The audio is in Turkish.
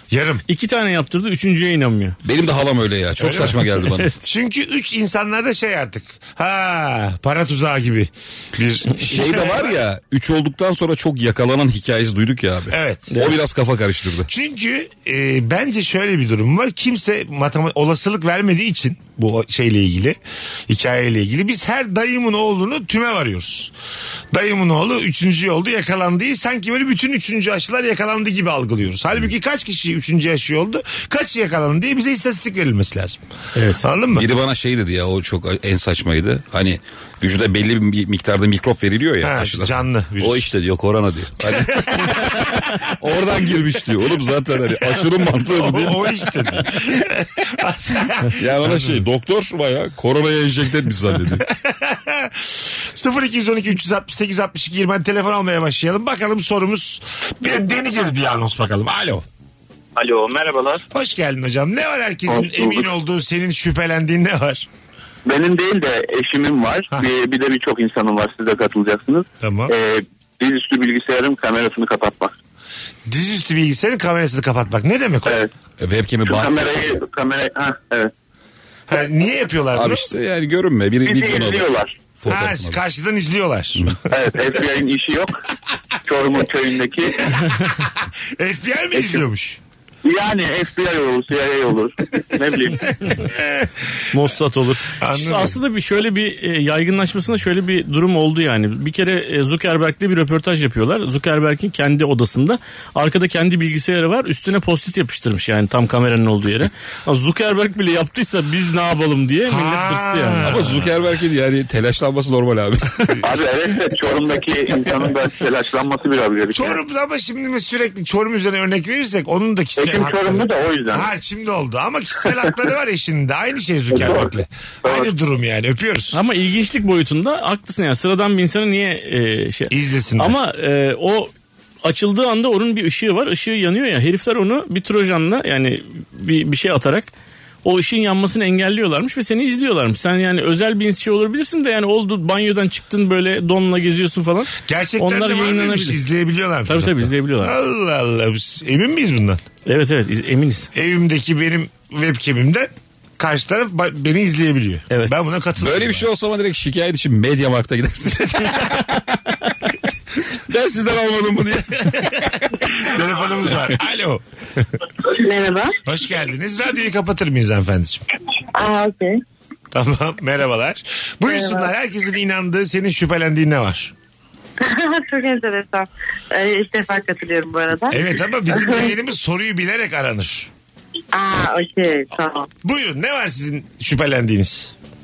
Yarım. İki tane yaptırdı üçüncüye inanmıyor. Benim de halam öyle ya. Çok saçma geldi bana. Çünkü 3 insanlarda şey artık. Ha para tuzağı gibi. Bir Şey de var ya 3 olduktan sonra çok yakalanan hikayesi duyduk ya abi. Evet. O biraz kafa karıştırdı. Çünkü e, bence şöyle bir durum var. Kimse matema- olasılık vermediği için bu şeyle ilgili, hikayeyle ilgili biz her dayımın oğlunu tüme varıyoruz. Dayımın oğlu üçüncü oldu yakalandığı sanki böyle bütün üçüncü aşılar yakalandı gibi algılıyoruz. Halbuki kaç kişi üçüncü aşı oldu, kaç yakalandı diye bize istatistik verilmesi lazım. Evet. Anladın mı? Biri bana şey dedi ya o çok en saçmaydı. Hani vücuda belli bir miktarda mikrop veriliyor ya Ha, aşıdan. canlı virüs. O işte diyor korona diyor. Hani- Oradan girmiş diyor. Oğlum zaten hani aşırı mantığı O, bu değil mi? o işte. Yani ona şey doktor baya koronaya enjekte etmiş zannediyor. 0212 368 62 20 telefon almaya başlayalım. Bakalım sorumuz. Bir de deneyeceğiz bir anons bakalım. Alo. Alo merhabalar. Hoş geldin hocam. Ne var herkesin Hoş bulduk. emin olduğu, senin şüphelendiğin ne var? Benim değil de eşimin var. Ha. Bir, bir de birçok insanın var siz de katılacaksınız. Tamam. Ee, dizüstü bilgisayarın kamerasını kapatmak. Dizüstü bilgisayarın kamerasını kapatmak. Ne demek o? Evet. E, Webcam'i Şu bağlı. kamerayı, kamerayı, ha, evet. Ha, niye yapıyorlar bunu? Abi işte yani görünme. Biri Bizi videonu alıyor. izliyorlar. ha, Fotoğrafını alıyor. karşıdan izliyorlar. Evet FBI'nin işi yok. Çorum'un köyündeki. FBI mi izliyormuş? Yani FBI olur, CIA olur. Ne bileyim. Mossad olur. Anladım. Aslında bir şöyle bir e, yaygınlaşmasına şöyle bir durum oldu yani. Bir kere e, Zuckerberg'le bir röportaj yapıyorlar. Zuckerberg'in kendi odasında arkada kendi bilgisayarı var. Üstüne postit yapıştırmış yani tam kameranın olduğu yere. Ama Zuckerberg bile yaptıysa biz ne yapalım diye millet Ha. tırstı yani. Ama Zuckerberg'in yani telaşlanması normal abi. Abi evet de Çorum'daki insanın da telaşlanması biraz garip. Çorum'da ama şimdi mi sürekli Çorum üzerine örnek verirsek onun da kişisel Eşim hakları. Çorumlu da o yüzden. Ha şimdi oldu ama kişisel hakları var eşinin de. Aynı şey Zuckerberg'le. Doğru. Aynı durum yani öpüyoruz. Ama ilginçlik boyutunda haklısın yani sıradan bir insanı niye e, şey... İzlesinler. Ama e, o açıldığı anda onun bir ışığı var. Işığı yanıyor ya herifler onu bir trojanla yani bir, bir şey atarak o ışığın yanmasını engelliyorlarmış ve seni izliyorlarmış. Sen yani özel bir şey olabilirsin de yani oldu banyodan çıktın böyle donla geziyorsun falan. Gerçekten Onlar de var mıymış? yayınlanabilir. İzleyebiliyorlar mı? Tabii tabii izleyebiliyorlar. Allah Allah. Biz- Emin miyiz bundan? Evet evet iz- eminiz. evimdeki benim webcam'imden karşı taraf ba- beni izleyebiliyor. Evet. Ben şey buna katılıyorum. Böyle bir şey olsa ama direkt şikayet için Mediamarkt'a gidersin. Ben sizden almadım bunu ya. Telefonumuz var. Alo. Merhaba. Hoş geldiniz. Radyoyu kapatır mıyız hanımefendiciğim? Aa, okey. Tamam. Merhabalar. Buyursunlar. Merhaba. Herkesin inandığı, senin şüphelendiğin ne var? Çok enteresan. Ee, ilk defa katılıyorum bu arada. Evet ama bizim yayınımız soruyu bilerek aranır. Aa okey tamam. Buyurun ne var sizin şüphelendiğiniz?